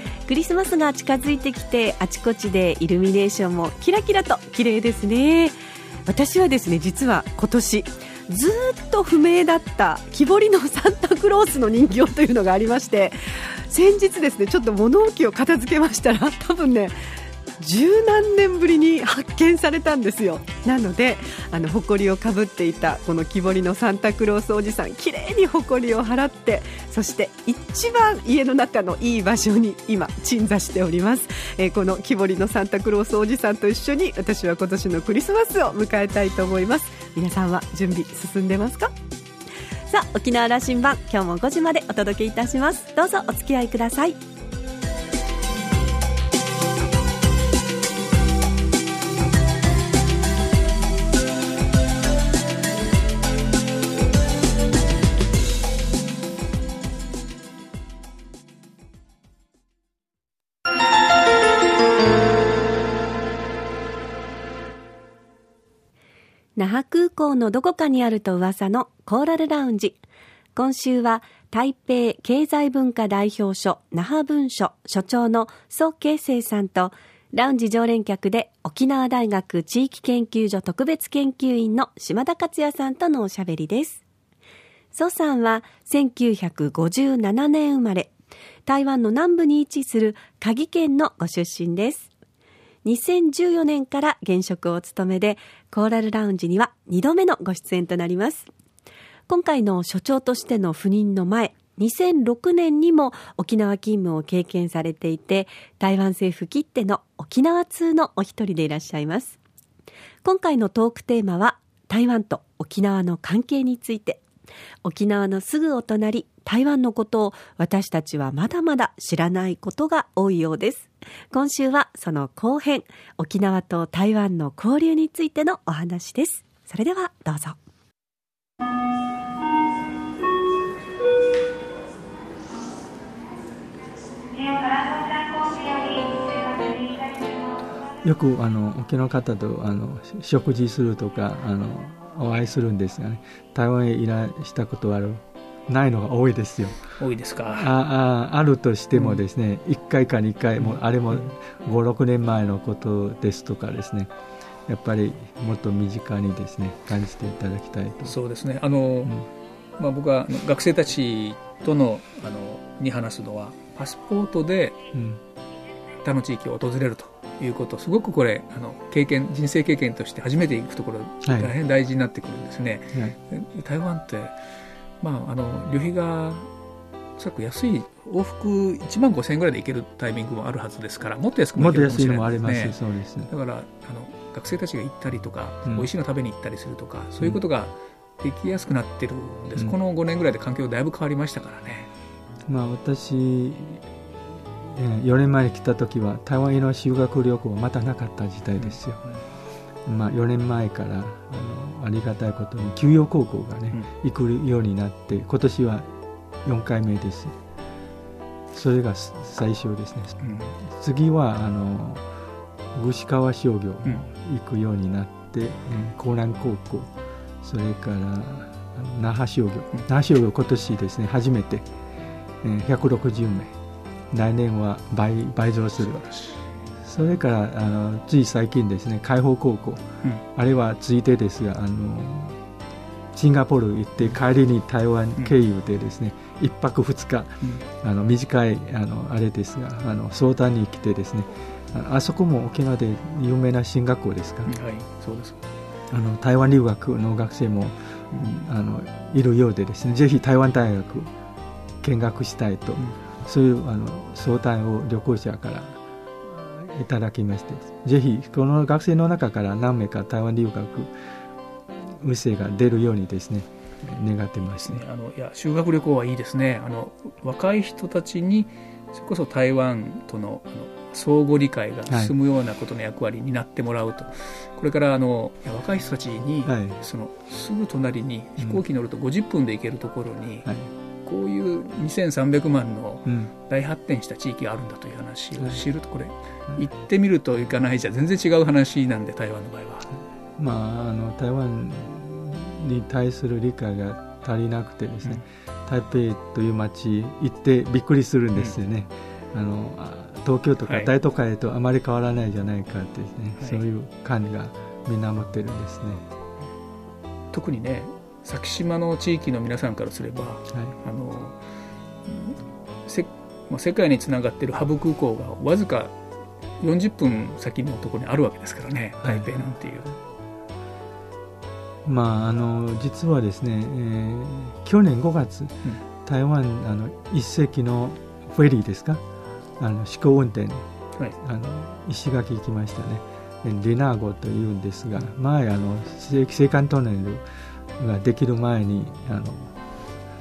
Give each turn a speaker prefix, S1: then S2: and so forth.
S1: クリスマスが近づいてきてあちこちでイルミネーションもキラキラと綺麗ですね。私はですね実は今年ずっと不明だった木彫りのサンタクロースの人形というのがありまして先日ですねちょっと物置を片付けましたら多分ね十何年ぶりに発見されたんですよ。なのであの埃をかぶっていたこの木彫りのサンタクロースおじさん綺麗に埃を払ってそして一番家の中のいい場所に今鎮座しております、えー、この木彫りのサンタクロースおじさんと一緒に私は今年のクリスマスを迎えたいと思います。皆さんは準備進んでますか？さあ沖縄羅針盤今日も5時までお届けいたします。どうぞお付き合いください。那覇空港のどこかにあると噂のコーラルラウンジ。今週は台北経済文化代表所那覇文書所長の蘇慶生さんとラウンジ常連客で沖縄大学地域研究所特別研究員の島田克也さんとのおしゃべりです。蘇さんは1957年生まれ、台湾の南部に位置する鍵県のご出身です。2014年から現職を務めで、コーラルラウンジには2度目のご出演となります。今回の所長としての赴任の前、2006年にも沖縄勤務を経験されていて、台湾政府きっての沖縄通のお一人でいらっしゃいます。今回のトークテーマは、台湾と沖縄の関係について、沖縄のすぐお隣、台湾のことを私たちはまだまだ知らないことが多いようです。今週はその後編、沖縄と台湾の交流についてのお話です。それではどうぞ。
S2: よくあの沖縄の方とあの食事するとかあのお会いするんですがね台湾へいらしたことはある？ないのが多いですよ。
S3: 多いですか。
S2: あああるとしてもですね、うん、1回か2回もあれも5、6年前のことですとかですね。やっぱりもっと身近にですね感じていただきたいと。
S3: そうですね。あの、うん、まあ僕は学生たちとのあのに話すのはパスポートで他の地域を訪れると。いうことすごくこれあの経験人生経験として初めて行くところ大変大事になってくるんですね、はい、台湾ってまあ、あの旅費がおそらく安い往復1万5000円ぐらいで行けるタイミングもあるはずですからもっと安くも行けるかもしれない。ですね。そうです。だからあの学生たちが行ったりとか、うん、美味しいの食べに行ったりするとかそういうことができやすくなってるんです、うん、この5年ぐらいで環境だいぶ変わりましたからね、
S2: まあ、私4年前に来た時は台湾への修学旅行はまたなかった時代ですよ、うん。まあ、4年前からあのありがたいことに休養高校がね、うん、行くようになって今年は4回目です。それが最初ですね、うん、次はあの串川商業行くようになって、うん、高南高校それから那覇商業、那覇商業今年ですね初めて。160名。来年は倍倍増するそれからあのつい最近ですね海邦高校、うん、あれはついてですがあのシンガポール行って帰りに台湾経由でですね、うん、1泊2日、うん、あの短いあのあれですがあの相談に来てですねあそこも沖縄で有名な進学校ですか、
S3: はいそうです。
S2: あの台湾留学の学生も、あのいるようでですねぜひ台湾大学見学したいと、そういうあの相談を旅行者からいただきましてぜひこの学生の中から何名か台湾留学無生が出るようにですね願ってますね。
S3: あのいや修学旅行はいいですね。あの若い人たちにそれこそ台湾とのあの相互理解が進むようなことの役割になってもらうと、はい、これからあの若い人たちに、はい、そのすぐ隣に飛行機乗ると50分で行けるところに、はいこういう2300万の大発展した地域があるんだという話を知るとこれ、行ってみると行かないじゃ全然違う話なんで台湾の場合は。
S2: まあ、あの台湾に対する理解が足りなくてですね、うん、台北という街行ってびっくりするんですよね、うん、あの東京とか大都会とあまり変わらないじゃないかってですね、はい、そういう感がみんな持ってるんですね。
S3: 特にね先島の地域の皆さんからすれば、はい、あのせ世界につながっているハブ空港がわずか40分先のところにあるわけですからね台北なんていう。
S2: まあ、あの実はですね、えー、去年5月、うん、台湾あの一隻のフェリーですか？あの試行運転、はい、あの石垣行きましたね。レナーゴというんですが、前あの青函トンネルができる前にあの